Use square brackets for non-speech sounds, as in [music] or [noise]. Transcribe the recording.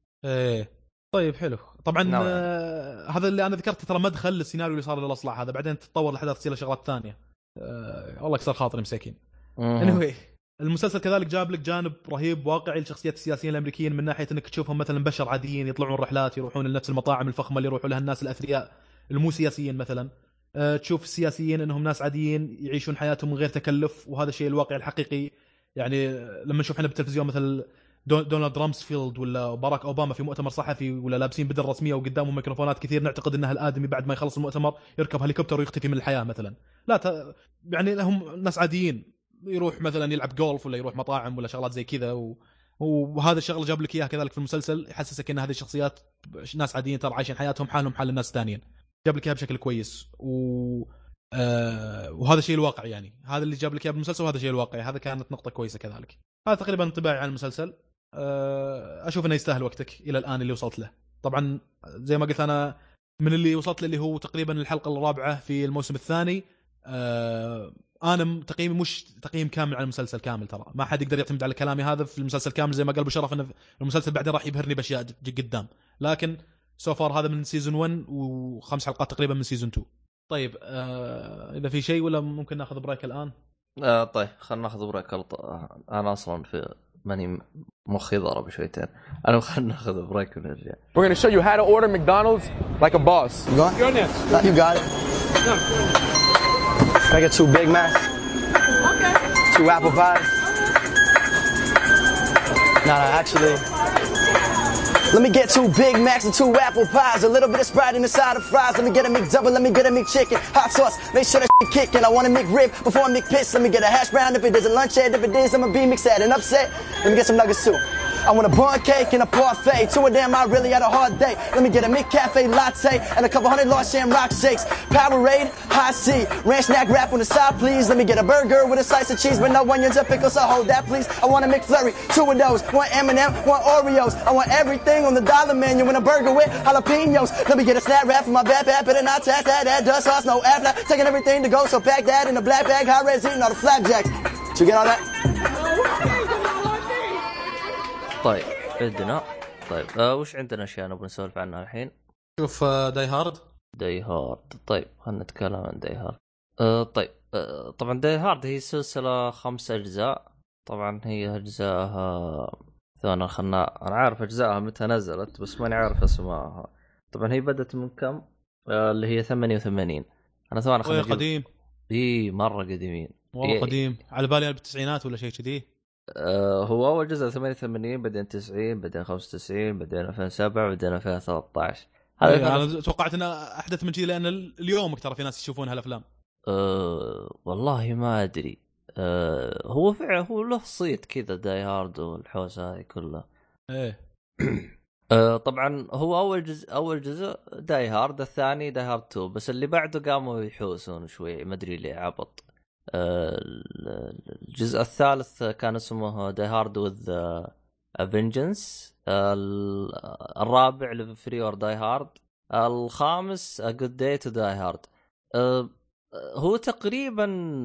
إيه. طيب حلو. طبعا. آه هذا اللي أنا ذكرته ترى مدخل للسيناريو اللي صار للاصلع هذا. بعدين تتطور الأحداث تصير شغلات ثانية. آه والله كسر خاطري مساكين. anyway المسلسل كذلك جاب لك جانب رهيب واقعي لشخصيات السياسيين الأمريكيين من ناحية إنك تشوفهم مثلا بشر عاديين يطلعون رحلات يروحون لنفس المطاعم الفخمة اللي يروحوا لها الناس الأثرياء المو سياسيين مثلا. تشوف السياسيين إنهم ناس عاديين يعيشون حياتهم من غير تكلف وهذا الشيء الواقع الحقيقي. يعني لما نشوف إحنا بالتلفزيون مثل دو- دونالد رامسفيلد ولا باراك أوباما في مؤتمر صحفي ولا لابسين بدل رسمية وقدامهم ميكروفونات كثير نعتقد إن هالآدمي بعد ما يخلص المؤتمر يركب هليكوبتر ويختفي من الحياة مثلا. لا ت... يعني لهم ناس عاديين يروح مثلا يلعب جولف ولا يروح مطاعم ولا شغلات زي كذا و... وهذا الشغله جاب لك اياه كذلك في المسلسل يحسسك إن هذه الشخصيات ناس عاديين ترى عايشين حياتهم حالهم حال الناس الثانيين. جاب لك إياها بشكل كويس. و آه وهذا الشيء الواقع يعني. هذا اللي جاب لك اياه بالمسلسل وهذا الشيء الواقعي هذا كانت نقطة كويسة كذلك. هذا تقريبا انطباعي عن المسلسل. آه أشوف إنه يستاهل وقتك إلى الآن اللي وصلت له. طبعا زي ما قلت أنا من اللي وصلت له اللي هو تقريبا الحلقة الرابعة في الموسم الثاني. آه أنا تقييمي مش تقييم كامل على المسلسل كامل ترى. ما حد يقدر يعتمد على كلامي هذا في المسلسل كامل زي ما قال أبو شرف إنه المسلسل بعدين راح يبهرني بأشياء قدام. لكن سو فار هذا من سيزون 1 وخمس حلقات تقريبا من سيزون 2 طيب آه إذا في شيء ولا ممكن ناخذ بريك الآن آه طيب خلينا ناخذ بريك أنا أصلا في ماني مخي ضرب شويتين أنا خلينا ناخذ بريك ونرجع We're gonna show you how to order McDonald's like a boss. You going? You're next. You got it. Can I get two Big Macs? Two apple pies? No, no, actually. Let me get two Big Macs and two apple pies. A little bit of Sprite in the side of fries. Let me get a McDouble. Let me get a McChicken. Hot sauce. Make sure that shit kicking. I want a McRib before I McPiss. Let me get a hash brown if it is a lunch head. If it is, I'ma be mixed at and upset. Let me get some nuggets too. I want a bun cake and a parfait. Two of them, I really had a hard day. Let me get a McCafe latte and a couple hundred large shamrock shakes. Powerade, high C, ranch snack wrap on the side, please. Let me get a burger with a slice of cheese, but no onions or pickles. So hold that, please. I want a McFlurry, two of those. One M&M, one Oreos. I want everything on the dollar menu and a burger with jalapenos. Let me get a snap wrap for my backpack, better not tax that. That dust sauce, no after. Taking everything to go, so pack that in a black bag. High res eating all the flapjacks. Did you get all that? طيب عندنا طيب آه وش عندنا اشياء نبغى نسولف عنها الحين؟ شوف آه داي هارد داي هارد طيب خلينا نتكلم عن داي هارد آه طيب آه طبعا داي هارد هي سلسله خمس اجزاء طبعا هي اجزائها ثواني خلنا أنا عارف أجزائها متى نزلت بس ماني عارف اسمائها طبعا هي بدت من كم؟ آه اللي هي 88 أنا ثواني خلنا قديم. إي مرة قديمين. والله إيه. قديم. على بالي بالتسعينات ولا شيء كذي. آه هو أول جزء 88 بعدين 90 بعدين 95 بعدين 2007 بعدين 2013 هذا إيه، أنا توقعت انه أحدث من كذي لأن ال- اليوم ترى في ناس يشوفون هالافلام أه والله ما أدري. أه هو فعلا هو له صيت كذا داي هارد والحوسة هذه كلها. إيه. [clears throat] أه طبعا هو أول جزء أول جزء داي هارد الثاني داي هارد 2 بس اللي بعده قاموا يحوسون شوي ما أدري ليه عبط. أه الجزء الثالث كان اسمه داي هارد وذ افنجنس الرابع فري اور داي هارد. الخامس جود داي تو داي هارد. هو تقريبا